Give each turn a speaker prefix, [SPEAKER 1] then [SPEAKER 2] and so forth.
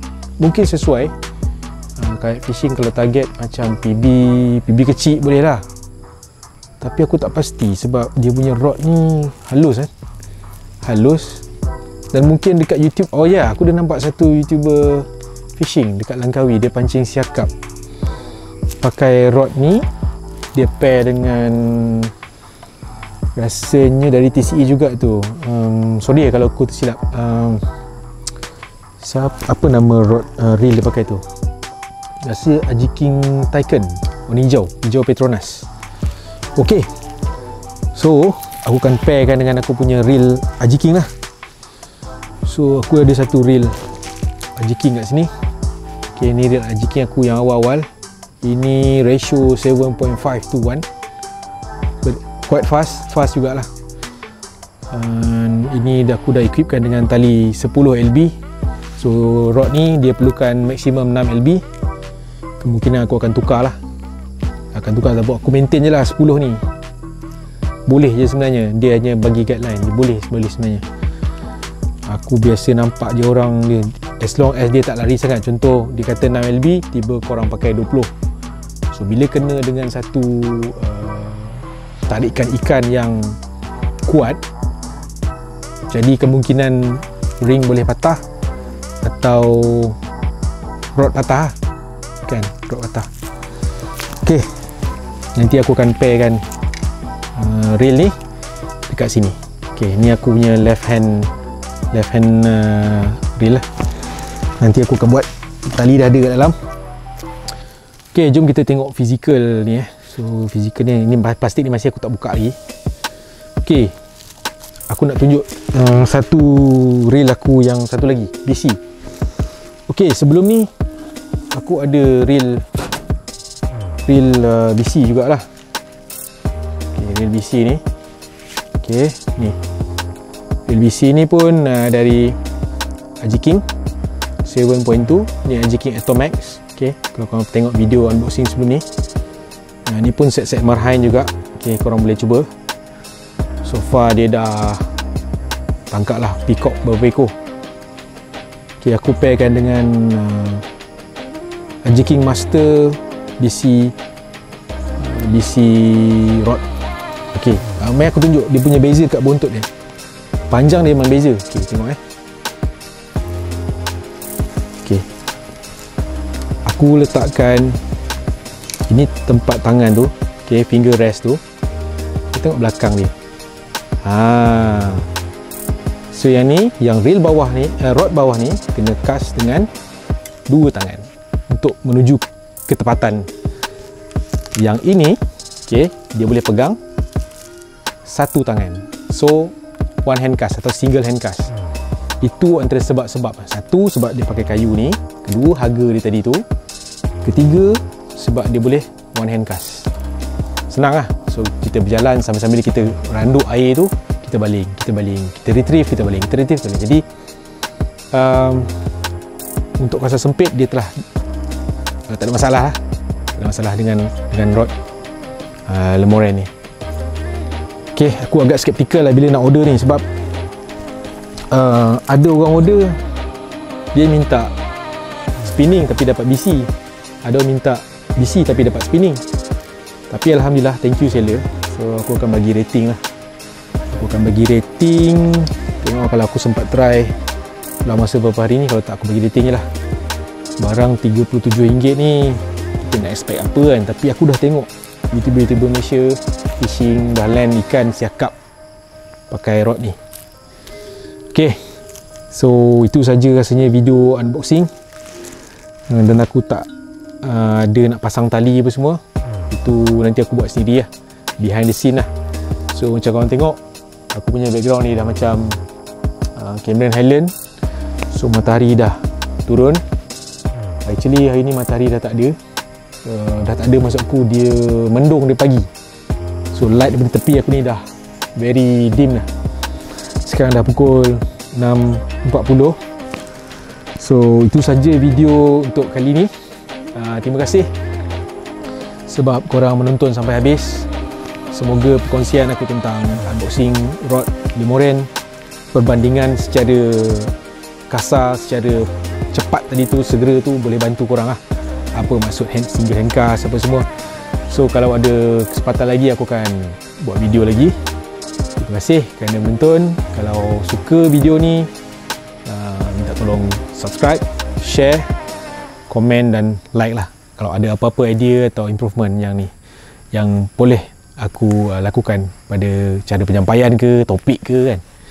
[SPEAKER 1] mungkin sesuai kayak fishing kalau target macam PB PB kecil boleh lah. Tapi aku tak pasti sebab dia punya rod ni halus kan halus. Dan mungkin dekat YouTube oh ya yeah, aku dah nampak satu YouTuber fishing dekat Langkawi. Dia pancing siakap. Pakai rod ni dia pair dengan rasanya dari TCE juga tu. Um, sorry kalau aku tersilap. Um, siapa, apa nama rod uh, reel dia pakai tu rasa Aji King Tycoon warna hijau hijau Petronas. Ok so aku akan pairkan dengan aku punya reel Aji King lah. So aku ada satu reel Aji King kat sini. Ok ni real Ajikin aku yang awal-awal. Ini ratio 7.5 to 1 But quite fast fast jugalah. And ini dah aku dah equipkan dengan tali 10 LB so rod ni dia perlukan maksimum 6 LB kemungkinan aku akan tukar lah akan tukar sebab aku maintain je lah 10 ni. Boleh je sebenarnya. Dia hanya bagi guideline. Dia boleh boleh sebenarnya. Aku biasa nampak je orang dia as long as dia tak lari sangat. Contoh dia kata 6LB tiba korang pakai 20 so bila kena dengan satu uh, tarikan ikan yang kuat jadi kemungkinan ring boleh patah atau rod patah kan rod patah ok nanti aku akan pairkan uh, rail ni dekat sini. Ok ni aku punya left hand left hand uh, rail lah. Nanti aku akan buat tali dada kat dalam. Ok jom kita tengok fizikal ni eh. So fizikal ni ni plastik ni masih aku tak buka lagi. Ok aku nak tunjuk uh, satu rail aku yang satu lagi BC ok sebelum ni aku ada rail rail uh, BC jugalah. Okay, rail BC ni. Ok ni. Rail BC ni pun uh, dari Haji King 7.2 ni Haji King Atomax. Ok kalau korang tengok video unboxing sebelum ni. Uh, ni pun set-set marhain juga. Ok korang boleh cuba. So far dia dah tangkap lah peacock beberapa ekor. Ok aku pairkan dengan uh, Haji King Master BC BC rod. Ok uh, mari aku tunjuk dia punya beza kat bontot dia. Panjang dia memang beza. Ok tengok eh. Ok aku letakkan ini tempat tangan tu ok finger rest tu. Kita tengok belakang dia ha. So yang ni yang reel bawah ni uh, rod bawah ni kena cast dengan dua tangan untuk menuju ketepatan. Yang ini okay, dia boleh pegang satu tangan. So one hand cast atau single hand cast. Itu antara sebab-sebab. Satu sebab dia pakai kayu ni. Kedua harga dia tadi tu. Ketiga sebab dia boleh one hand cast. Senang lah. So kita berjalan sambil-sambil kita randuk air tu kita baling kita baling. Kita retrieve kita baling kita retrieve kita baling. Jadi um, untuk kawasan sempit dia telah tak ada masalah. Lah ada masalah dengan dengan rod. Uh, Lemoren ni. Ok aku agak skeptikal lah bila nak order ni sebab uh, ada orang order dia minta spinning tapi dapat BC ada orang minta BC tapi dapat spinning. Tapi Alhamdulillah thank you seller. So aku akan bagi rating lah. Aku akan bagi rating. Tengok kalau aku sempat try dalam masa beberapa hari ni. Kalau tak aku bagi rating je lah barang RM37 ni kita nak expect apa kan? Tapi aku dah tengok youtuber-youtuber Malaysia fishing dah land ikan siakap pakai rod ni. Ok so itu saja rasanya video unboxing. Dan aku tak uh, ada nak pasang tali apa semua. Itu nanti aku buat sendiri lah. Behind the scene lah. So macam korang tengok aku punya background ni dah macam uh, Cameron Highland. So matahari dah turun actually hari ni matahari dah tak ada. Uh, dah tak ada maksud aku dia mendung dia pagi. So light daripada tepi aku ni dah very dim lah. Sekarang dah pukul 6.40 so itu saja video untuk kali ni. Uh, terima kasih. Sebab korang menonton sampai habis semoga perkongsian aku tentang unboxing rod Limoren perbandingan secara kasar secara cepat tadi tu segera tu boleh bantu korang lah. Apa maksud hand, single handcast apa semua. So kalau ada kesempatan lagi aku akan buat video lagi. Terima kasih kerana menonton. Kalau suka video ni uh, minta tolong subscribe share komen dan like lah. Kalau ada apa-apa idea atau improvement yang ni yang boleh aku uh, lakukan pada cara penyampaian ke topik ke kan.